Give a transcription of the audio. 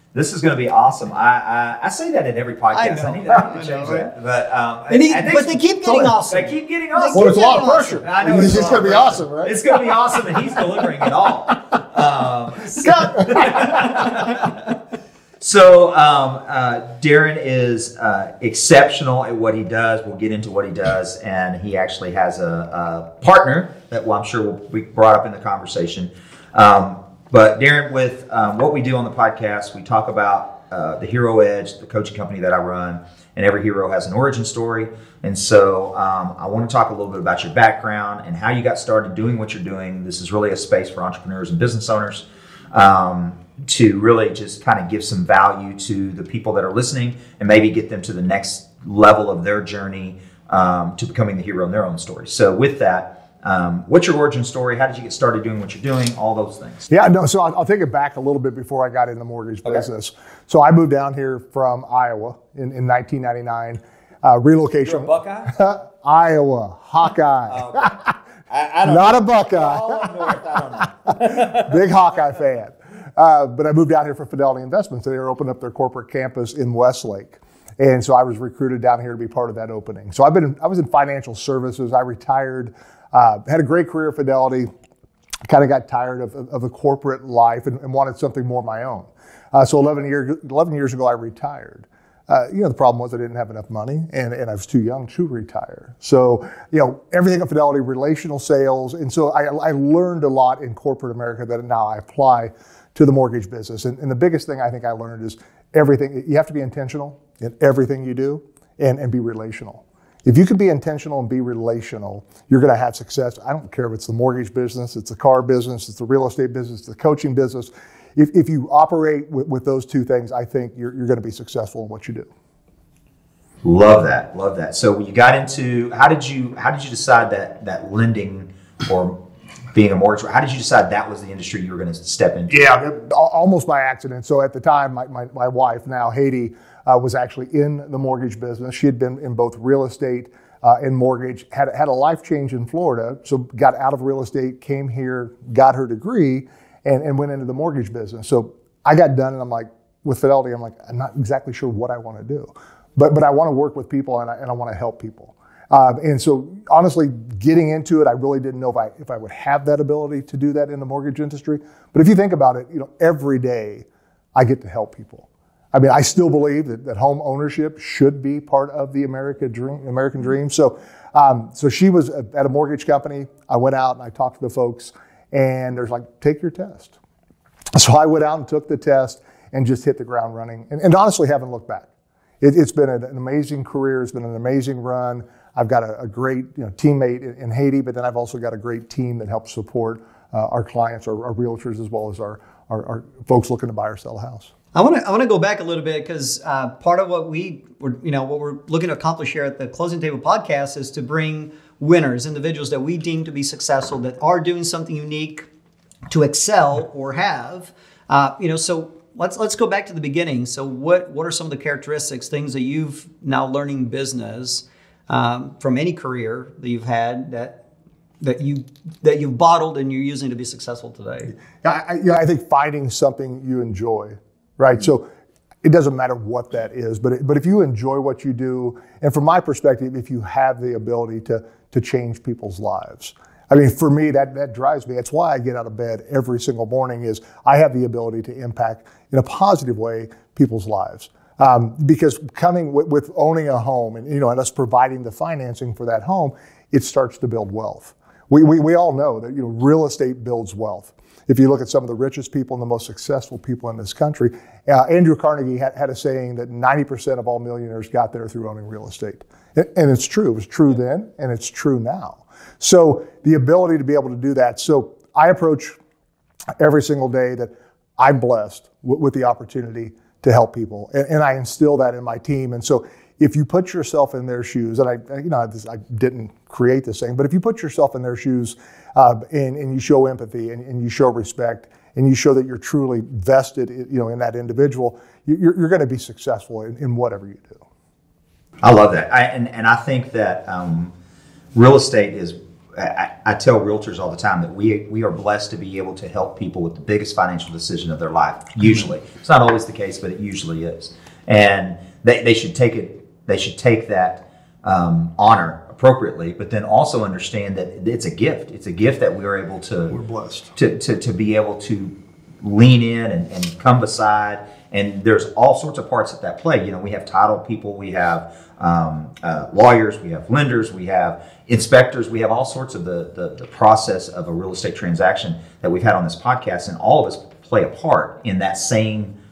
This is going to be awesome. I, I I say that in every podcast. I I, know. need to, I need to know, change right? that. But um, And he- I but they keep getting awesome. They keep getting awesome. Well, it's a lot of Awesome. pressure. I know It's it's going to be lot awesome, right? It's going to be awesome, and he's delivering it all. Um, so um, uh, Darren is uh, exceptional at what he does. We'll get into what he does, and he actually has a, a partner that well, I'm sure will be brought up in the conversation. Um, but Darren, with um, what we do on the podcast, we talk about uh, the Hero Edge, the coaching company that I run, and every hero has an origin story. And so um, I want to talk a little bit about your background and how you got started doing what you're doing. This is really a space for entrepreneurs and business owners um, to really just kind of give some value to the people that are listening and maybe get them to the next level of their journey um, to becoming the hero in their own story. So, with that, um, what's your origin story? How did you get started doing what you're doing? All those things. Yeah, no, so I'll, I'll take it back a little bit before I got in the mortgage business. So I moved down here from Iowa in, in 1999. Uh, relocation. Buckeye? Iowa, Hawkeye. I, I Not a Buckeye. North, I don't know. Big Hawkeye fan. Uh, but I moved out here for Fidelity Investments. They were opening up their corporate campus in Westlake. And so I was recruited down here to be part of that opening. So I've been, I was in financial services. I retired, uh, had a great career at Fidelity, kind of got tired of, of, of the corporate life and, and wanted something more of my own. Uh, so 11, year, 11 years ago, I retired. Uh, you know, the problem was I didn't have enough money and, and I was too young to retire. So, you know, everything at Fidelity, relational sales. And so I, I learned a lot in corporate America that now I apply to the mortgage business. And, and the biggest thing I think I learned is everything, you have to be intentional in everything you do and, and be relational. If you can be intentional and be relational, you're going to have success. I don't care if it's the mortgage business, it's the car business, it's the real estate business, it's the coaching business. If, if you operate with, with those two things, I think you're, you're going to be successful in what you do. Love that, love that. So when you got into how did you how did you decide that that lending or being a mortgage? How did you decide that was the industry you were going to step into? Yeah, almost by accident. So at the time, my, my, my wife, now Haiti, uh, was actually in the mortgage business. She had been in both real estate uh, and mortgage, had, had a life change in Florida, so got out of real estate, came here, got her degree, and, and went into the mortgage business. So I got done, and I'm like, with Fidelity, I'm like, I'm not exactly sure what I want to do. But, but I want to work with people and I, and I want to help people. Um, and so, honestly, getting into it, I really didn't know if I if I would have that ability to do that in the mortgage industry. But if you think about it, you know, every day I get to help people. I mean, I still believe that, that home ownership should be part of the America dream, American dream. So, um, so she was at a mortgage company. I went out and I talked to the folks, and there's like, take your test. So I went out and took the test and just hit the ground running, and, and honestly, haven't looked back. It, has been an amazing career. It's been an amazing run. I've got a, a great you know, teammate in, in, Haiti, but then I've also got a great team that helps support uh, our clients, our, our, realtors, as well as our, our, our, folks looking to buy or sell a house. I want to I want to go back a little bit because uh, part of what we were you know what we're looking to accomplish here at the Closing Table Podcast is to bring winners, individuals that we deem to be successful, that are doing something unique to excel or have. Uh, you know, so let's let's go back to the beginning. So what what are some of the characteristics, things that you've now learning business um, from any career that you've had that that you that you've bottled and you're using to be successful today? Yeah, I, yeah, I think finding something you enjoy, right? So it doesn't matter what that is, but it, but if you enjoy what you do, and from my perspective, if you have the ability to to change people's lives. I mean, for me, that, that drives me. That's why I get out of bed every single morning is I have the ability to impact in a positive way people's lives. Um, because coming with, with, owning a home and, you know, and us providing the financing for that home, it starts to build wealth. We, we, we all know that, you know, real estate builds wealth. If you look at some of the richest people and the most successful people in this country, uh, Andrew Carnegie had, had a saying that 90% of all millionaires got there through owning real estate. And it's true. It was true then, and it's true now. So the ability to be able to do that. So I approach every single day that I'm blessed w- with the opportunity to help people, and, and, I instill that in my team. And so if you put yourself in their shoes, and I, you know, I didn't create this thing, but if you put yourself in their shoes uh, and, and, you show empathy and, and, you show respect and you show that you're truly vested, you know, in that individual, you're, you're going to be successful in, in, whatever you do. I love that, I, and and I think that um, real estate is I, I tell realtors all the time that we we are blessed to be able to help people with the biggest financial decision of their life. Usually, it's not always the case, but it usually is, and they, they should take it. They should take that um, honor appropriately, but then also understand that it's a gift. It's a gift that we are able to We're blessed. to, to, to be able to lean in and, and come beside. And there's all sorts of parts at that play. You know, we have title people, we have um, uh, lawyers, we have lenders, we have inspectors, we have all sorts of the, the, the process of a real estate transaction that we've had on this podcast, and all of us play a part in that same